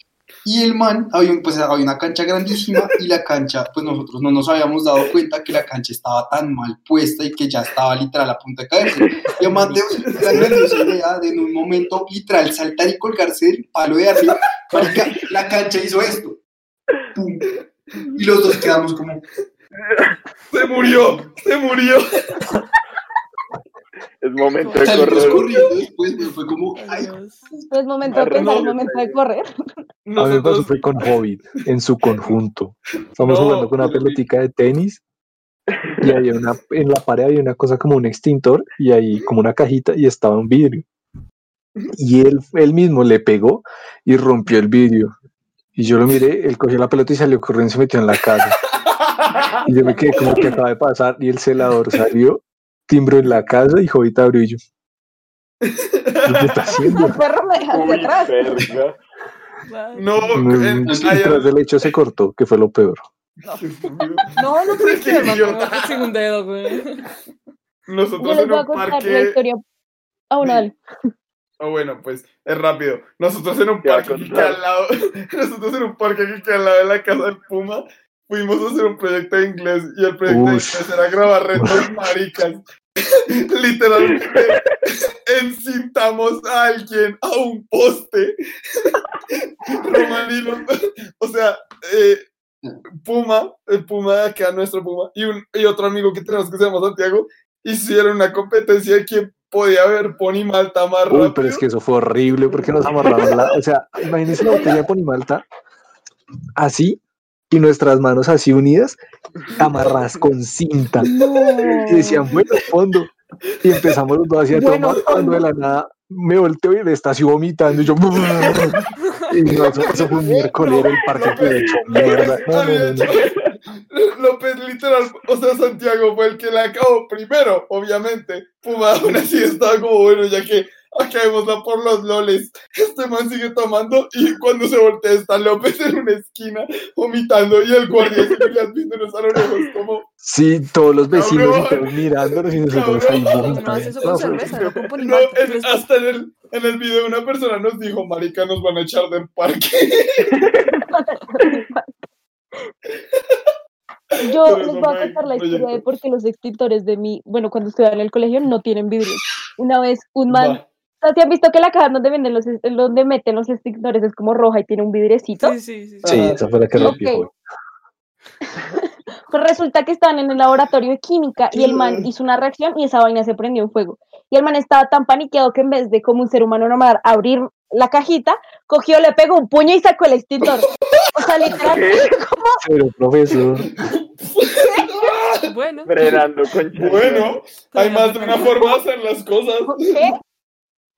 Y el man, había, un- pues, había una cancha grandísima y la cancha, pues nosotros no nos habíamos dado cuenta que la cancha estaba tan mal puesta y que ya estaba literal a punto de caerse. Y a Mateo se le ocurrió la grandiosa idea de en un momento literal saltar y colgarse del palo de arriba. Marica, la cancha hizo esto. Pum. Y los dos quedamos como, Se murió, se murió. es momento de salimos correr. corriendo después, pero fue como, ay, Dios. es momento de No, pensar, no, es momento de correr. A mí me pasó Nosotros, fue con Hobbit, en su conjunto. Estamos No, jugando con una Hobbit. pelotica de tenis y había una, en la pared había una cosa como un extintor y ahí como una cajita y estaba un vidrio. Y él, él mismo le pegó y rompió el vidrio. Y yo lo miré, él cogió la pelota y salió corriendo y se metió en la casa. Y yo me quedé como que acaba de pasar y el celador salió, timbró en la casa y Hobbit abrió y yo. ¿Qué está haciendo? El perro me deja hacia Uy, atrás. verga. no, en- Mm, sí, Tras ayer- del hecho se cortó, que fue lo peor. No, no Qué puede ser, no, idiota. no, sin un dedo, güey. Yo nosotros les en voy a un contar la parque. historia. Ah, bueno, dale. Oh, bueno, pues es rápido. Nosotros en un Te va a parque que contar. queda al lado, nosotros en un parque que queda al lado de la casa del Puma, fuimos a hacer un proyecto de inglés y el proyecto de Ush. inglés era grabar retos maricas. Literalmente encintamos a alguien a un poste. Romanilo, o sea, eh, Puma, el Puma de acá, nuestro Puma, y, un, y otro amigo que tenemos que se llama Santiago, hicieron una competencia de quién podía ver Pony Malta más rápido. Uy, pero es que eso fue horrible porque nos amarraron la. O sea, imagínense la botella de Ponimalta así y nuestras manos así unidas, amarradas con cinta. Y decían, bueno, fondo. Y empezamos los dos así a Bueno, tomar cuando de la nada me volteo y le está así vomitando. Y yo. Y no, eso, eso fue un miércoles el parque que de hecho mierda. No, no, no, no. López, literal, o sea, Santiago fue el que la acabó primero, obviamente. Puma aún así estaba como bueno, ya que acabémosla por los loles. Este man sigue tomando y cuando se voltea está López en una esquina vomitando y el guardia se le viéndonos a lo lejos como... Sí, todos los vecinos Cabrón. y todos mirándonos y nosotros ahí No, no hace eso con vomitando. cerveza, no con No, Ponimalta. en- Entonces, hasta en el, en el video una persona nos dijo, marica, nos van a echar del parque. Yo Pero les eso voy a fue contar un la historia de proyecto. por qué los extintores de mí, bueno, cuando estudiaba en el colegio, no tienen vidrio. Una vez un man, Va. o sea, ¿sí han visto que la caja donde, venden los, est- donde meten los extintores es como roja y tiene un vidrecito? Sí, sí, sí. Sí, esa fue la que Ok. rompió. güey. Pues resulta que estaban en el laboratorio de química y el man hizo una reacción y esa vaina se prendió en fuego. Y el man estaba tan paniqueado que en vez de como un ser humano normal abrir la cajita, cogió, le pegó un puño y sacó el extintor. O sea, literal, Pero, profesor. Bueno, Frenando con Bueno, hay más de una forma de hacer las cosas. ¿qué?